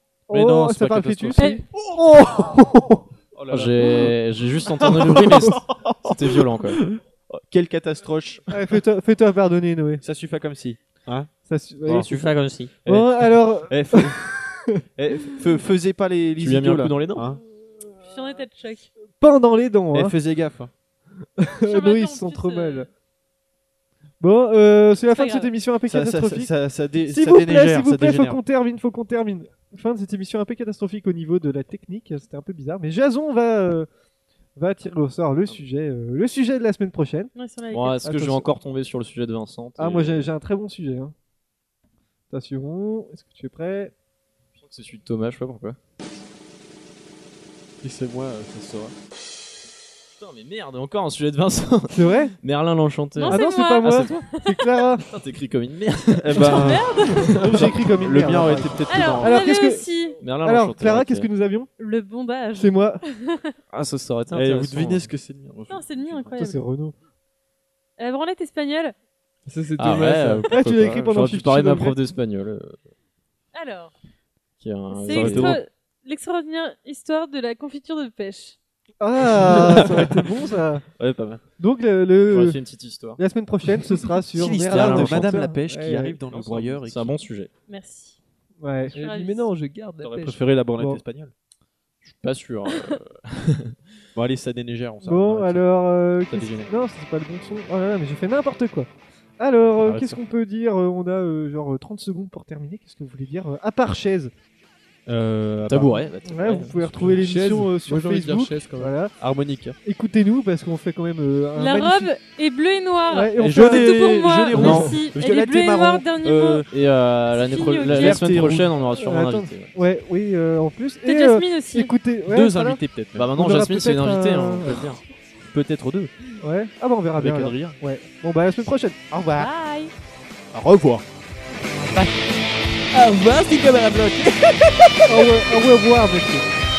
Mais oh, non, c'est ça pas parle fœtus. catastrophique. Oh Oh là là. J'ai j'ai juste entendu le bruit, mais c'est- c'était violent quoi. Oh, Quelle catastrophe Allez, fais-toi, fais-toi pardonner Noé. Ça suffit comme si. Ça su- Oh. Tu fais comme si. Eh. Bon, alors Eh, fais- eh, fais- faisais pas les, les Tu lui as mis idiots, un coup là. dans les dents. Hein Je suis en état de choc. pain dans les dents. Eh, Hein. faisais gaffe. hein. Attends, Noé Ah, bah ils en se sent plus, trop euh, mal. Bon, euh, c'est la fin pas de cette grave. émission un peu Ça, ça, ça, catastrophique. ça- ça dé- S'il ça vous plaît, dénégère, s'il vous ça plaît, faut dégénère. qu'on termine, faut qu'on termine. Fin de cette émission un peu catastrophique au niveau de la technique, c'était un peu bizarre. Mais Jason va, euh, va tirer au sort le sujet, euh, le sujet de la semaine prochaine. Non, ils sont là avec Bon, est-ce que je vais Attention. encore tomber sur le sujet de Vincent Ah, moi j'ai j'ai un très bon sujet. Hein. Attention, est-ce que tu es prêt Je crois que c'est celui de Thomas, je sais pas pourquoi. Laissez-moi, euh, ça se saura. Putain, mais merde, encore un sujet de Vincent. C'est vrai Merlin l'enchanteur. Non, Ah c'est non, c'est moi. pas Ah, moi, c'est toi c'est Clara. Putain, t'écris comme une merde. Eh ben, Donc j'ai écrit comme une le merde, mien hein, aurait par été peut-être plus Alors, dans. on Alors, avait qu'est-ce que- aussi Merlin exemple. Alors, l'enchanteur. Clara, ok. qu'est-ce que nous avions le bombage. C'est moi. Ah, ça, ça aurait été Eh, intéressant. vous devinez ce que c'est le mien. Non, c'est le mien, Toi, c'est incroyable. Renaud. La Euh, branlette espagnole. Ça, c'est Ah ouais, dommage. ça. euh, Ah, tu l'as écrit pourquoi pas. pendant J'aurais pu 50 parler de ma prof degrés. d'espagnol. euh, Alors, qui est un- c'est Ça aurait été drôle. extra- l'extraordinaire histoire de la confiture de pêche. Ah, ça aurait été bon ça. Ouais, pas mal. Donc le, le- J'aurais fait une petite histoire. la semaine prochaine, ce sera sur C'est l'histoire Merlin de l'Enchanteur. Madame la Pêche qui Ouais, arrive dans le Non, c'est un- broyeur et C'est un bon sujet. Merci. Ouais. Elle a dit, ravie. mais non, je garde la T'aurais pêche. préféré la branlette Bon. espagnole. Je suis pas sûr. euh, Bon, allez, ça dénégère, on s'arrête. Bon, alors. euh, qu'est-ce- dégénère. Non, c'est pas le bon son. Oh là là, mais j'ai fait n'importe quoi. Alors, euh, Arrête qu'est-ce ça. qu'on peut dire Euh, On a euh, genre euh, 30 secondes pour terminer. Qu'est-ce que vous voulez dire euh, À part chaise. Euh, Tabouret. bah, Ouais, vous pouvez retrouver l'émission euh, sur Moi, j'ai envie de dire Facebook. chaise, quand même. Voilà. Harmonique. Écoutez-nous parce qu'on fait quand même euh, un La magnifique- robe est bleue et noire. Ouais, et on Et fait un- jaune C'est tout pour moi. Jaune et rouge. Merci. Elle est Violette bleue et et noire, marron. dernier mot. Euh, Et euh, l'année Fini, pro- ok. la, la semaine Verte et prochaine, on aura Euh, sûrement un attends. invité. ouais. Ouais, oui, euh, en plus. C'est Et, euh, Jasmine aussi. écoutez, ouais, Deux voilà. invités, peut-être. Bah même. maintenant, On aura Jasmine, c'est une peut-être invitée, un- hein, on peut le dire. Peut-être deux. Ouais. Ah bah on verra Avec bien. alors. Adrien. Ouais. Bon bah à la semaine prochaine. Au revoir. Bye. Au revoir. Au revoir, c'est comme à la bloc. au, re- au revoir, monsieur.